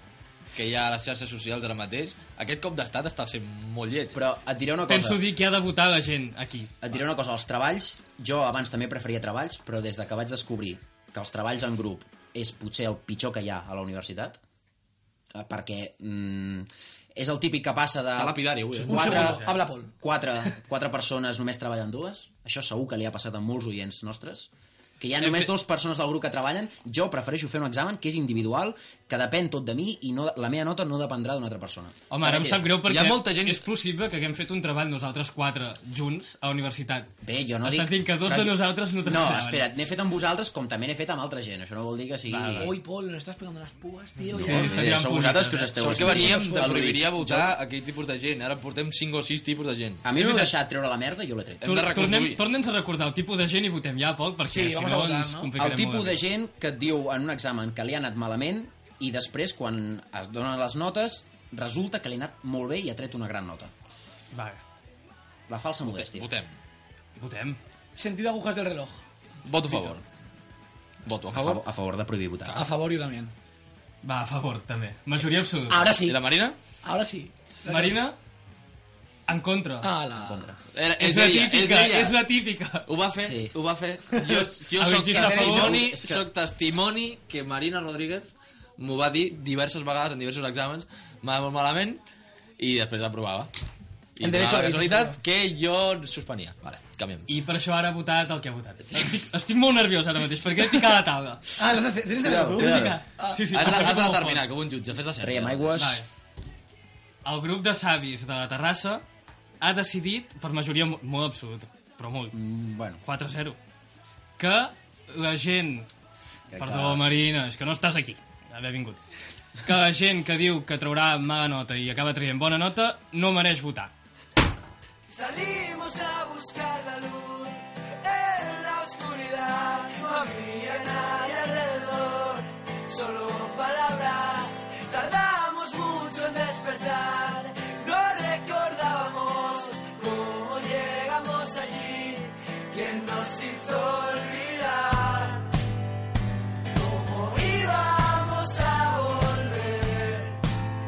que hi ha a les xarxes socials ara mateix. Aquest cop d'estat està sent molt lleig. Però et diré una cosa. Penso dir que ha de votar la gent aquí. Et diré una cosa, els treballs, jo abans també preferia treballs, però des de que vaig descobrir que els treballs en grup és potser el pitjor que hi ha a la universitat, eh, perquè mm, és el típic que passa de... Està lapidari, avui. eh? Un segon, habla Pol. Quatre, quatre persones només treballen dues, això segur que li ha passat a molts oients nostres, que hi ha només dues persones del grup que treballen, jo prefereixo fer un examen que és individual, que depèn tot de mi i no, la meva nota no dependrà d'una altra persona. Home, ara em sap greu perquè Hi ha molta gent- és possible que haguem fet un treball nosaltres quatre junts a la universitat. Bé, jo no Estàs dic... dient que dos però de jo- nosaltres no No, treballaven. espera, n'he fet amb vosaltres com també n'he fet amb altra gent. Això no vol dir que sigui... Ui, Pol, le estàs pegando las púas, tío. Sí, està Eh, tirant sou punyetes, vosaltres que us eh? esteu... Sort que veníem esteu- de prohibiria al·ludits. votar aquell tipus de gent. Ara portem 5 o 6 tipus de gent. A mi us heu deixat treure la merda i jo l'he tret. Hem de Tor- Tornem, reconstruir. torna'ns a recordar el tipus de gent i votem ja poc, perquè Sí, si vamos no a votar, ens no? complicarem El tipus molt. de gent que et diu en un examen que li ha anat malament i després, quan es donen les notes, resulta que li ha anat molt bé i ha tret una gran nota. Va, La falsa modèstia. Votem. votem. Sentido agujas del reloj. Voto a favor. Voto a A favor. favor, a favor de prohibir votar. A favor yo también. Va, a favor, també. Majoria absoluta. Ahora I sí, la Marina? ahora sí. Marina, en contra. Ah, la... Era, és, és, la ella, és típica, és, ella. la típica. Ho va fer, Sí. sí. ho va fer. Jo, jo A soc, Virgili Ferrer, testimoni, és que- soc testimoni que Marina Rodríguez m'ho va dir diverses vegades en diversos exàmens, m'ha anat molt malament, i després l'aprovava. I donava El derecho a la la casualitat que jo suspenia. Vale, canviem. I per això ara ha votat el que ha votat. Estic, estic molt nerviós ara mateix, perquè he picat la taula. Ah, l'has de fer, tens de fer tu? Vinga. Sí, sí, has, em de, sembla has de molt determinar fort. que un jutge fes la cerca. Traiem aigües. Vale. El grup de savis de la Terrassa ha decidit, per majoria mo- molt absoluta, però molt, Mm, Bueno, 4-0, que la gent... Crec Perdó, que- Marina, és que no estàs aquí. Haver vingut. Que la gent que diu que traurà mala nota i acaba traient bona nota no mereix votar. Salimos a buscar la luz en la oscuridad. No había nadie alrededor, solo palabras. Tardamos mucho en despertar. No recordábamos cómo llegamos allí. ¿Quién nos hizo olvidar? ¿Cómo íbamos a volver?